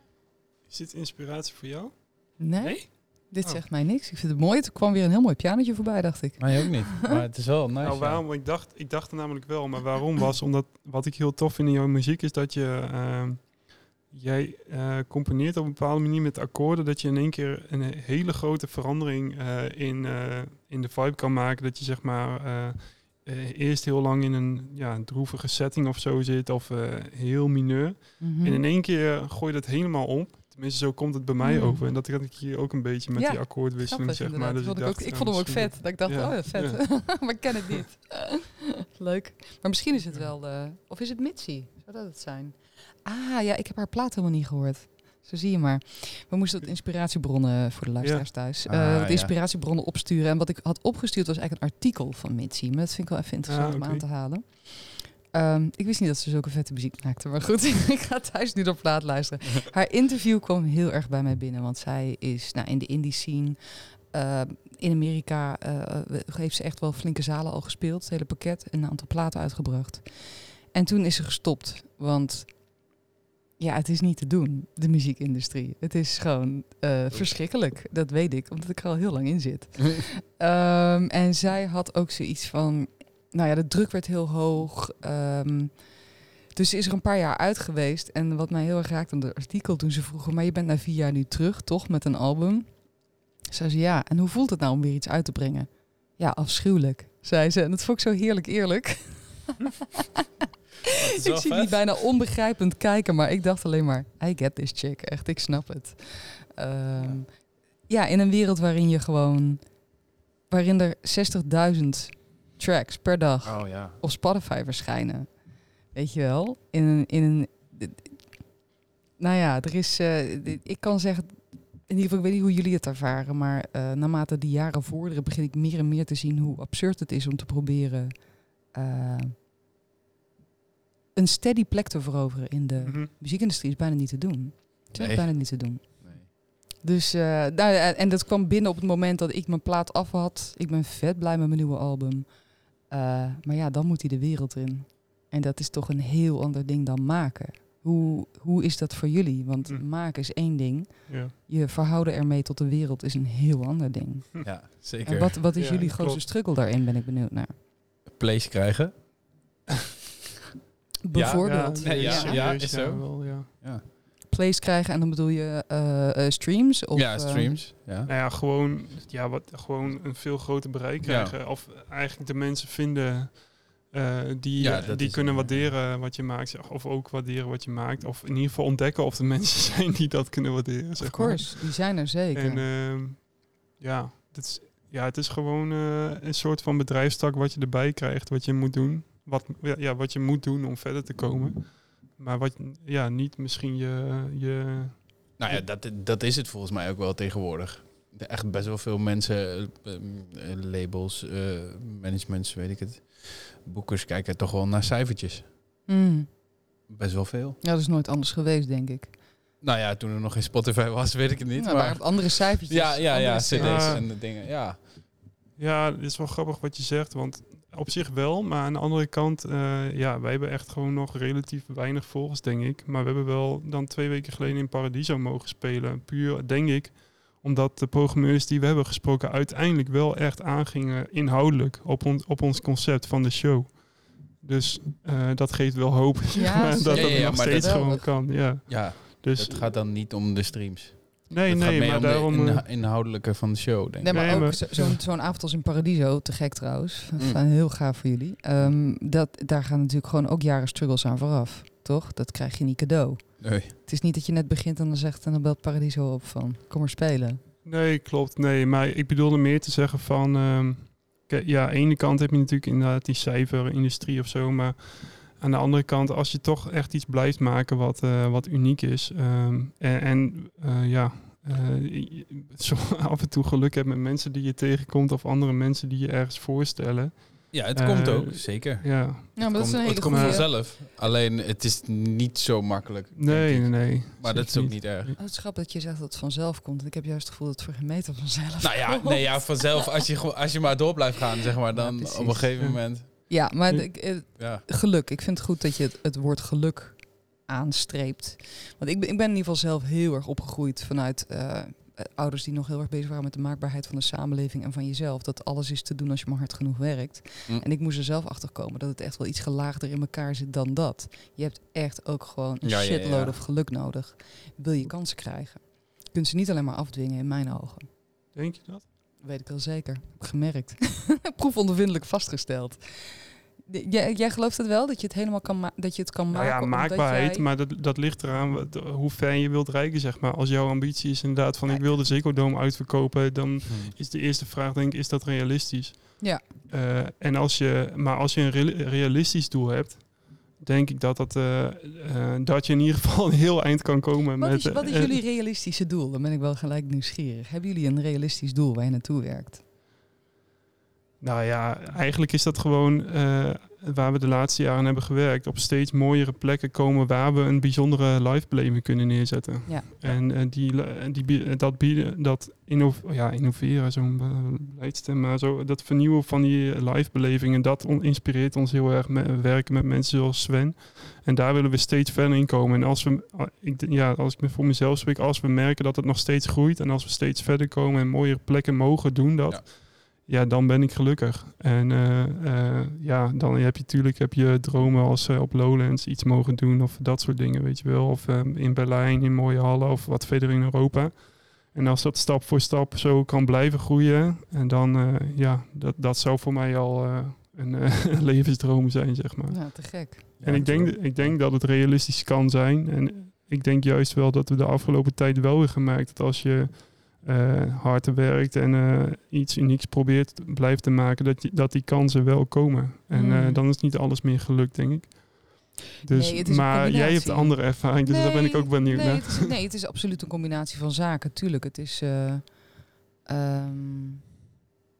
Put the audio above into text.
Is dit inspiratie voor jou? Nee, dit Oh. zegt mij niks. Ik vind het mooi. Er kwam weer een heel mooi pianotje voorbij, dacht ik. Mij ook niet. Maar het is wel nice. nou, ja. waarom? Ik dacht, ik dacht er namelijk wel, maar waarom was omdat wat ik heel tof vind in jouw muziek is dat je ehm, jij eh, componeert op een bepaalde manier met akkoorden dat je in één keer een hele grote verandering eh, in, eh, in de vibe kan maken. Dat je zeg maar eh, eh, eerst heel lang in een ja, een droevige setting of zo zit of eh, heel mineur. Mhm. En in één keer gooi je dat helemaal op. Tenminste, zo komt het bij mij Mm. over. En dat had ik hier ook een beetje met Ja, die akkoordwisseling, Grappig, zeg maar. Dus ik, ook, ik vond hem ook vet. Dat ik dacht, Ja, oh ja, vet. maar ik ken het niet. Leuk. Maar misschien is het wel... eh, of is het Mitzi? Zou dat het zijn? Ah, ja, ik heb haar plaat helemaal niet gehoord. Zo zie je maar. We moesten wat inspiratiebronnen voor de luisteraars thuis. eh, Ah, wat ja. inspiratiebronnen opsturen. En wat ik had opgestuurd was eigenlijk een artikel van Mitzi. Maar dat vind ik wel even interessant Ah, om aan te halen. Ehm, ik wist niet dat ze zulke vette muziek maakte. Maar goed, ik ga thuis nu op plaat luisteren. Haar interview kwam heel erg bij mij binnen. Want zij is nou, in de indie scene. eh, in Amerika eh, heeft ze echt wel flinke zalen al gespeeld. Het hele pakket. Een aantal platen uitgebracht. En toen is ze gestopt. Want ja, het is niet te doen, de muziekindustrie. Het is gewoon eh, verschrikkelijk. Dat weet ik, omdat ik er al heel lang in zit. Ehm, en zij had ook zoiets van, nou ja, de druk werd heel hoog. Ehm, dus ze is er een paar jaar uit geweest. En wat mij heel erg raakte aan de artikel toen ze vroegen, maar je bent na vier jaar nu terug, toch, met een album? Zei ze, ja, en hoe voelt het nou om weer iets uit te brengen? Ja, afschuwelijk, zei ze. En dat vond ik zo heerlijk eerlijk. ik zie die bijna onbegrijpend kijken, maar ik dacht alleen maar, I get this chick. Echt, ik snap het. Ehm, ja, in een wereld waarin je gewoon, waarin er 60.000 tracks per dag Oh ja. op Spotify verschijnen. Weet je wel? In een, in een nou ja, er is, eh, ik kan zeggen, in ieder geval, ik weet niet hoe jullie het ervaren, maar eh, naarmate die jaren vorderen, begin ik meer en meer te zien hoe absurd het is om te proberen eh, een steady plek te veroveren in de Mhm. muziekindustrie. Is bijna niet te doen. Het is Nee. bijna niet te doen. Nee. Dus, nou, ja, en dat kwam binnen op het moment dat ik mijn plaat af had. Ik ben vet blij met mijn nieuwe album. Eh, maar ja, dan moet hij de wereld in. En dat is toch een heel ander ding dan maken. Hoe, hoe is dat voor jullie? Want Hm. maken is één ding. Ja. Je verhouden ermee tot de wereld is een heel ander ding. Ja, zeker. En wat, wat is Ja, jullie klopt. grootste struggle daarin, ben ik benieuwd naar. Plays krijgen. Bijvoorbeeld. ja, ja, is zo. wel, ja. Plays krijgen en dan bedoel je eh, eh, streams? Of, ja eh, streams. Ja. Nou ja, gewoon, ja, wat, gewoon een veel groter bereik Ja. krijgen. Of eigenlijk de mensen vinden eh, die, Ja, die kunnen het, waarderen wat je maakt. Of ook waarderen wat je maakt. Of in ieder geval ontdekken of er mensen zijn die dat kunnen waarderen. of Zeg maar. course, die zijn er zeker. En ehm, ja, het is, ja, het is gewoon eh, een soort van bedrijfstak wat je erbij krijgt, wat je moet doen. Wat, ja, ja, wat je moet doen om verder te komen. Maar wat ja, niet misschien je, je Nou ja, dat, dat is het volgens mij ook wel tegenwoordig. Er Echt best wel veel mensen, eh, eh, labels, eh, managements, weet ik het. Boekers kijken toch wel naar cijfertjes. Mm. Best wel veel. Ja, dat is nooit anders geweest, denk ik. Nou ja, toen er nog geen Spotify was, weet ik het niet. Nou, waren maar andere cijfertjes. ja, ja, ja, andere cd's Ja. en de dingen. Ja, Ja, het is wel grappig wat je zegt, want op zich wel, maar aan de andere kant, eh, ja, wij hebben echt gewoon nog relatief weinig volgers, denk ik. Maar we hebben wel dan twee weken geleden in Paradiso mogen spelen. Puur, denk ik, omdat de programmeurs die we hebben gesproken uiteindelijk wel echt aangingen inhoudelijk op, on- op ons concept van de show. Dus eh, dat geeft wel hoop Ja, dat Ja, ja, nog maar steeds dat- gewoon kan. Ja. ja Dus het gaat dan niet om de streams. Nee, het gaat nee, maar om daarom. de eh, inha- inhoudelijke van de show, denk ik. Nee, maar ook zo- zo'n zo'n avond als in Paradiso, te gek trouwens. Mm. heel gaaf voor jullie. Ehm, dat, daar gaan natuurlijk gewoon ook jaren struggles aan vooraf. Toch? Dat krijg je niet cadeau. Nee. Het is niet dat je net begint en dan zegt en dan belt Paradiso op van kom maar spelen. Nee, klopt. Nee, maar ik bedoelde meer te zeggen van... ehm, ja, aan de ene kant heb je natuurlijk inderdaad die cijferindustrie of zo, maar aan de andere kant, als je toch echt iets blijft maken wat, eh, wat uniek is ehm, en, en eh, ja, eh, je- zo af en toe geluk hebt met mensen die je tegenkomt of andere mensen die je ergens voorstellen. Ja, het komt ook, zeker. Ja, Ja, maar het dat is komt, een hele het komt vanzelf. Alleen, het is niet zo makkelijk. nee, nee, nee. Maar dat is ook niet erg. Oh, het is grappig dat je zegt dat het vanzelf komt. Ik heb juist het gevoel dat het voor geen meter vanzelf Nou ja, komt. nee, ja, vanzelf. Als je, gewoon- als je maar door blijft gaan, zeg maar, dan op een gegeven Ja. moment. Ja, maar ik- eh, Ja. geluk. Ik vind het goed dat je het, het woord geluk aanstreept. Want ik ben, ik ben in ieder geval zelf heel erg opgegroeid vanuit eh, eh, ouders die nog heel erg bezig waren met de maakbaarheid van de samenleving en van jezelf. Dat alles is te doen als je maar hard genoeg werkt. Hm. En ik moest er zelf achter komen dat het echt wel iets gelaagder in elkaar zit dan dat. Je hebt echt ook gewoon een Ja, ja, ja. shitload of geluk nodig. Wil je kansen krijgen? Je kunt ze niet alleen maar afdwingen in mijn ogen. Denk je dat? Weet ik wel zeker. Heb gemerkt. Proefondervindelijk vastgesteld. Jij, jij gelooft het wel dat je het helemaal kan, dat je het kan Nou maken? ja, omdat maakbaarheid, jij- maar dat, dat ligt eraan wat- hoe ver je wilt reiken, zeg maar. Als jouw ambitie is inderdaad van Ja. ik wil de Ziggo Dome uitverkopen, dan Hm. is de eerste vraag denk ik, is dat realistisch? Ja. Eh, en als je, maar als je een reali- realistisch doel hebt, denk ik dat, dat, eh, eh, dat je in ieder geval een heel eind kan komen. Wat met, is, wat is eh, jullie realistische doel? Dan ben ik wel gelijk nieuwsgierig. Hebben jullie een realistisch doel waar je naartoe werkt? Nou ja, eigenlijk is dat gewoon waar we de laatste jaren hebben gewerkt. Op steeds mooiere plekken komen waar we een bijzondere live beleving kunnen neerzetten. Ja. En eh, die, en die, bie- dat bieden, dat inno, ja, innoveren, zo'n beleidsstem, maar zo, dat vernieuwen van die live belevingen, dat on- inspireert ons heel erg met werken met mensen zoals Sven. En daar willen we steeds verder in komen. En als we, ah, ik, ja, als ik me voor mezelf spreek, als we merken dat het nog steeds groeit en als we steeds verder komen en mooiere plekken mogen doen dat, Ja. Ja, dan ben ik gelukkig. En eh, eh, ja, dan heb je natuurlijk heb je dromen als eh, op Lowlands iets mogen doen of dat soort dingen, weet je wel. Of eh, in Berlijn in mooie hallen of wat verder in Europa. En als dat stap voor stap zo kan blijven groeien, en dan eh, ja, dat, dat zou voor mij al, eh, een eh, levensdroom zijn, zeg maar. Ja, te gek. en ik denk, ik denk dat het realistisch kan zijn. En ik denk juist wel dat we de afgelopen tijd wel weer gemerkt dat als je hard werkt en eh, iets unieks probeert blijft te maken, dat, je, dat die kansen wel komen. En Mm. eh, dan is niet alles meer gelukt, denk ik. Dus, Nee, maar jij hebt andere ervaring, dus daar ben ik ook benieuwd nee, naar. Het is, nee, het is absoluut een combinatie van zaken. Tuurlijk, het is... eh, ehm,